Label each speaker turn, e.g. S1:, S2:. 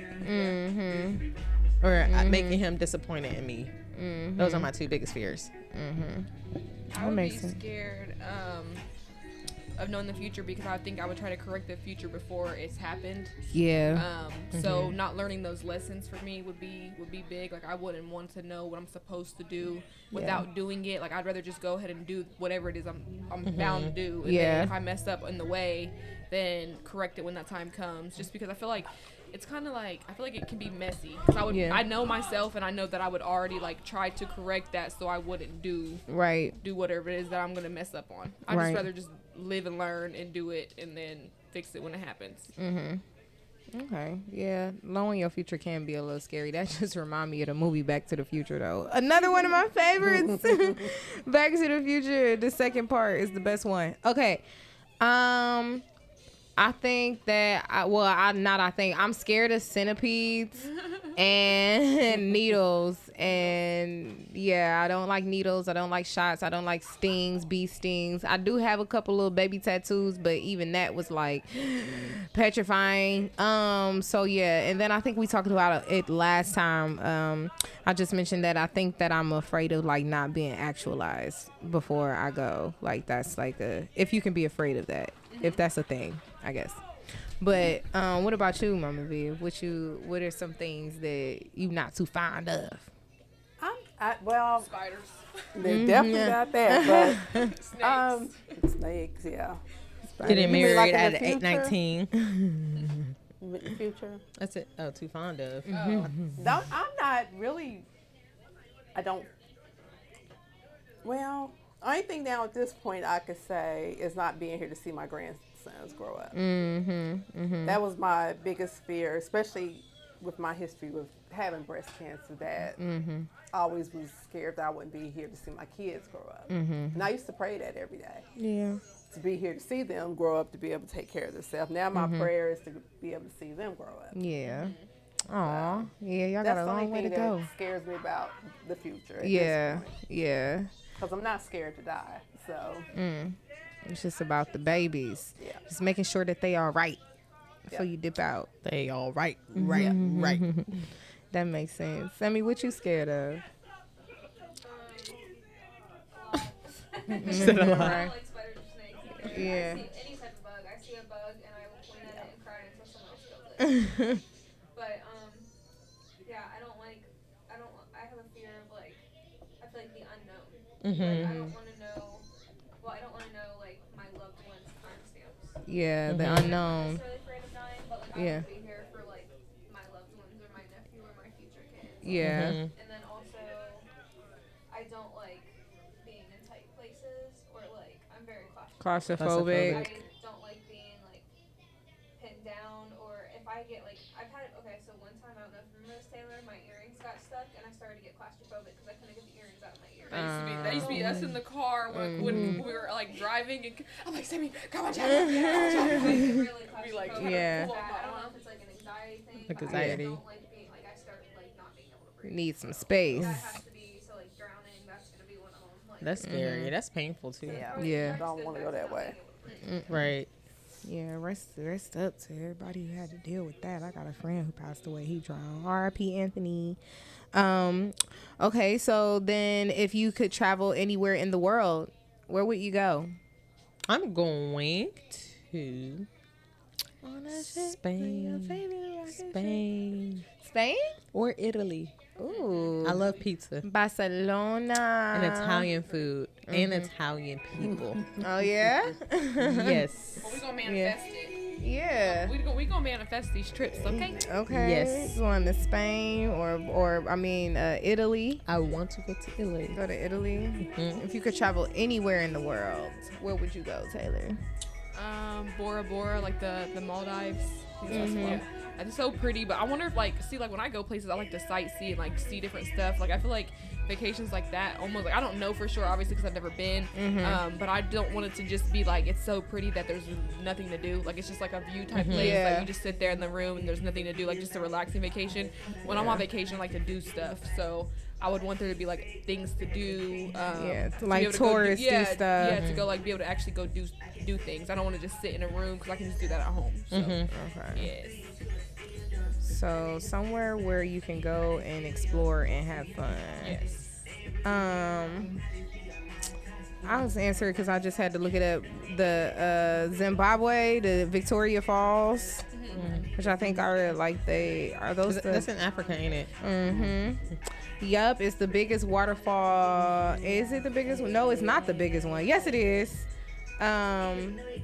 S1: Mm-hmm.
S2: Or uh making him disappointed in me. Those are my two biggest fears.
S3: I would
S1: makes
S3: be
S1: sense.
S3: scared um, of knowing the future because I think I would try to correct the future before it's happened.
S1: Yeah.
S3: Um, So not learning those lessons for me would be would be big. Like I wouldn't want to know what I'm supposed to do without doing it. Like I'd rather just go ahead and do whatever it is I'm I'm bound to do. And
S1: Yeah.
S3: Then if I mess up in the way, then correct it when that time comes. Just because I feel like. It's kind of like I feel like it can be messy. 'Cause I would,
S1: Yeah.
S3: I know myself, and I know that I would already like try to correct that, so I wouldn't do
S1: right.
S3: do whatever it is that I'm gonna mess up on. I'd
S1: Right.
S3: just rather just live and learn and do it and then fix it when it happens.
S1: Mm-hmm. Okay. Yeah. Knowing your future can be a little scary. That just remind me of the movie Back to the Future, though. Another one of my favorites. Back to the Future. The second part is the best one. Okay. Um. I think that I well I not I think I'm scared of centipedes and needles. And yeah I don't like needles. I don't like shots. I don't like stings bee stings. I do have a couple little baby tattoos but even that was like petrifying. Um so yeah. And then I think we talked about it last time. Um I just mentioned that I think that I'm afraid of like not being actualized before I go. Like that's like a if you can be afraid of that if that's a thing I guess. But um, what about you, Mama V? What you? What are some things that you not too fond of?
S4: I'm, I, well,
S3: Spiders,
S4: they're definitely
S1: yeah.
S4: not that,
S3: snakes.
S4: but um, snakes, yeah.
S2: Getting married
S4: like
S2: at eight nineteen.
S4: future?
S2: 19.
S4: With the future.
S2: That's it. Oh, too fond of.
S4: No, I'm not really. I don't. Well, only thing now at this point I could say is not being here to see my grow up.
S1: Mm-hmm. Mm-hmm.
S4: That was my biggest fear, especially with my history with having breast cancer. That
S1: Mm-hmm.
S4: I always was scared that I wouldn't be here to see my kids grow up.
S1: Mm-hmm.
S4: And I used to pray that every day.
S1: Yeah.
S4: to be here to see them grow up to be able to take care of themselves. Now my
S1: Mm-hmm.
S4: prayer is to be able to see them grow up.
S1: Yeah. Aw. Yeah, y'all got a long way to
S4: thing
S1: go.
S4: that scares me about the future.
S1: Yeah. Yeah.
S4: Because I'm not scared to die. So
S1: Mm. It's just about the babies.
S4: Yeah.
S1: Just making sure that they are right before
S4: Yeah.
S1: you dip out.
S2: They all right, mm-hmm. right, mm-hmm. right.
S1: That makes sense. Sammy, what you scared of?
S2: Said a lot.
S1: Right.
S5: like spiders snakes.
S1: Yeah.
S5: Any type of bug. I see a bug and I will point it and cry until someone else kills but um, yeah, I don't like. I don't. I have a fear of like. I feel like the unknown. Like mm-hmm. Nephew or my future kids.
S1: Yeah.
S2: Mhm.
S5: And then also, I don't like being in tight places or like I'm very claustrophobic.
S1: Claustrophobic.
S5: I don't like being like pinned down or if I get like I've had okay so one time I don't know if you remember this Taylor my earrings got stuck and I started to get claustrophobic because I couldn't get the earrings out of my ear.
S3: That used to be that used to be us in the car when, when
S1: Mm-hmm.
S3: we were like driving and I'm like Sammy, come on,
S5: yeah,
S3: Jack.
S5: really
S3: Be like.
S1: Yeah.
S5: I don't know if it's like an anxiety thing.
S2: Like anxiety.
S5: I don't like being like I started like not being able to breathe.
S1: Need some space.
S5: That has to be so like drowning. That's gonna be one of them. Like,
S2: That's scary. That's painful too.
S4: yeah,
S1: Yeah.
S4: don't want to go that way.
S2: Right.
S1: Yeah, rest rest up to everybody who had to deal with that. I got a friend who passed away. He drowned. R.I.P. Anthony. Um, okay, so then if you could travel anywhere in the world, where would you go?
S2: I'm going to Spain. Spain
S1: Spain?
S2: or Italy.
S1: Ooh.
S2: I love pizza
S1: Barcelona.
S2: and Italian food and Italian people.
S1: Oh yeah.
S2: yes.
S3: Well, we gonna manifest it.
S1: yeah.
S3: We gonna we gonna manifest these trips, okay?
S1: Okay.
S2: Yes.
S1: Going to Spain or or I mean uh, Italy.
S2: I want to go to Italy.
S1: Go to Italy.
S2: Mhm.
S1: If you could travel anywhere in the world, where would you go, Taylor?
S3: Um, Bora Bora, like the the Maldives.
S1: Mhm.
S3: Yeah. It's so pretty, but I wonder if like see like when I go places, I like to sightsee and like see different stuff. Like I feel like vacations like that almost like I don't know for sure, obviously, because I've never been. Um, but I don't want it to just be like it's so pretty that there's nothing to do. Like it's just like a view type place.
S1: Yeah.
S3: Like you just sit there in the room and there's nothing to do. Like just a relaxing vacation. When I'm on vacation, I like to do stuff. So. I would want there to be like things to do. Um,
S1: Yeah,
S3: to
S1: like
S3: to
S1: touristy
S3: yeah,
S1: stuff.
S3: Yeah, to go like be able to actually go do do things. I don't want to just sit in a room because I can just do that at home. So,
S1: Okay.
S3: yes.
S1: So somewhere where you can go and explore and have fun.
S3: Yes.
S1: Um, I was answering because I just had to look it up. The uh, Zimbabwe, the Victoria Falls, which I think are like they are those. The,
S2: That's in Africa, ain't it?
S1: Mm-hmm. Yup, it's the biggest waterfall. Is it the biggest one? No, it's not the biggest one. Yes, it is. Um,